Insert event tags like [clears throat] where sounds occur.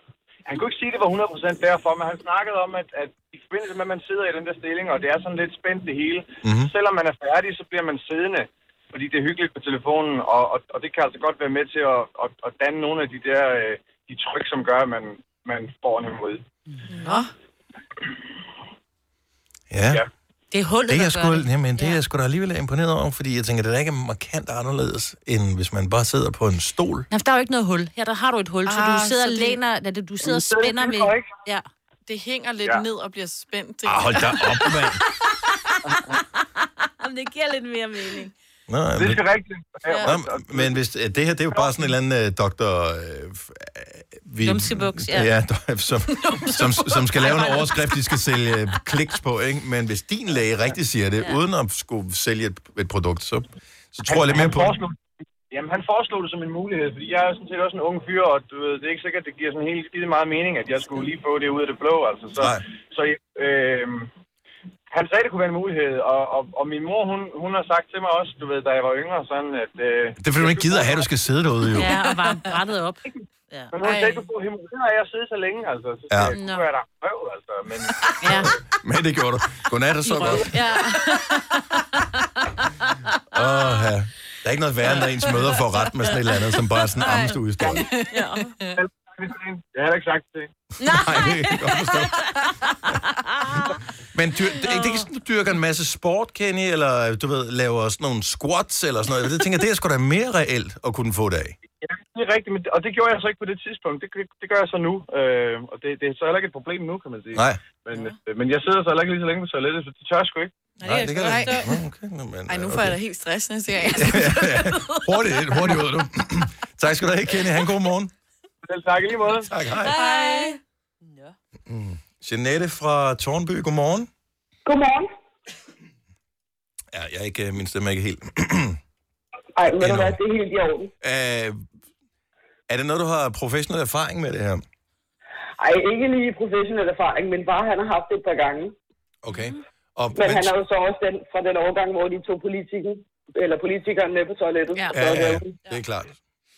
han kunne ikke sige, at det var 100% derfor, men han snakkede om, at, at i forbindelse med, at man sidder i den der stilling, og det er sådan lidt spændt det hele, mm-hmm. selvom man er færdig, så bliver man siddende, fordi det er hyggeligt på telefonen, og, og, og det kan altså godt være med til at, at, at danne nogle af de der øh, de tryk, som gør, at man, man får en imod. Nå, Ja. Ja. Det er hullet, Det er, der jeg gør sgu, det. jamen, det er jeg sgu da alligevel imponeret over, fordi jeg tænker, det er da ikke markant anderledes, end hvis man bare sidder på en stol. Nej, for der er jo ikke noget hul. Her der har du et hul, ah, så Ah, du sidder så og det- læner, nej, du sidder og så er det spænder derfor, med... ikke? Ja. det hænger lidt Ja. ja. ned og bliver spændt. Ah, hold da op, mand. Jamen, det giver lidt mere mening. Nå, Det men, er rigtigt. Ja. nå, men hvis, øh, det her, det er jo bare sådan en eller anden øh, doktor... Øh, f- øh, vi, Lumsebuks, ja. ja [laughs] do- som, som, som skal lave en overskrift, de skal sælge øh, kliks på, ikke? Men hvis din læge rigtig siger det, ja. uden at skulle sælge et, et produkt, så, så tror jeg lidt mere han på det. foreslog, Jamen, han foreslog det som en mulighed, fordi jeg er sådan set også en ung fyr, og du ved, det er ikke sikkert, det giver sådan helt skide meget mening, at jeg skulle lige få det ud af det blå, altså. Så, Nej. så øh, han sagde, det kunne være en mulighed, og, og, og min mor, hun, hun har sagt til mig også, du ved, da jeg var yngre, sådan at... Øh, Det er fordi, du ikke gider at have, at du skal sidde derude, jo. Ja, og varme brættet op. Ja. Men hun sagde, Ej. du får hemorrider af at sidde så længe, altså. Så Ja. ja. det Nå. kunne være der røv, altså. Men [laughs] ja. Men det gjorde du. Godnat og så godt. Ja. Åh, ja. Der er ikke noget værre, når ens møder får ret med sådan et eller andet, som bare er sådan en ammestuehistorie. Nej, Jeg har heller ikke sagt det. det kan jeg godt forstå. Men dyr, det, det er ikke sådan, du dyrker en masse sport, Kenny, eller du ved, laver sådan nogle squats eller sådan noget. Jeg tænker, det er sgu da mere reelt at kunne få det af. Ja, det er rigtigt, men, og det gjorde jeg så ikke på det tidspunkt. Det, det, det gør jeg så nu, øh, og det, det er så heller ikke et problem nu, kan man sige. Nej, Men, øh, men jeg sidder så heller ikke lige så længe på toilettet, så det tør jeg sgu ikke. nej, det kan jeg Nej. ikke. Nå, Okay, nå, men, Ej, nu øh, får jeg da helt stress næste [laughs] gang. jeg "Altså, skal- Hurtigt, ind, hurtigt ud, du. [clears throat] tak skal du have, Kenny. Han god morgen. Selv tak i lige måde. Tak, hej. Hej. Jeanette fra Tornby, godmorgen. Godmorgen. Ja, jeg er ikke, øh, min stemme er ikke helt. [clears throat] Ej, men Endnu. du hvad, det er helt i orden. Øh, er det noget, du har professionel erfaring med det her? Ej, ikke lige professionel erfaring, men bare han har haft det et par gange. Okay. Og, Men han er jo så også den, fra den overgang, hvor de tog politikken, eller politikeren med på toilettet. Ja. Så, ja, ja, øh, det er klart.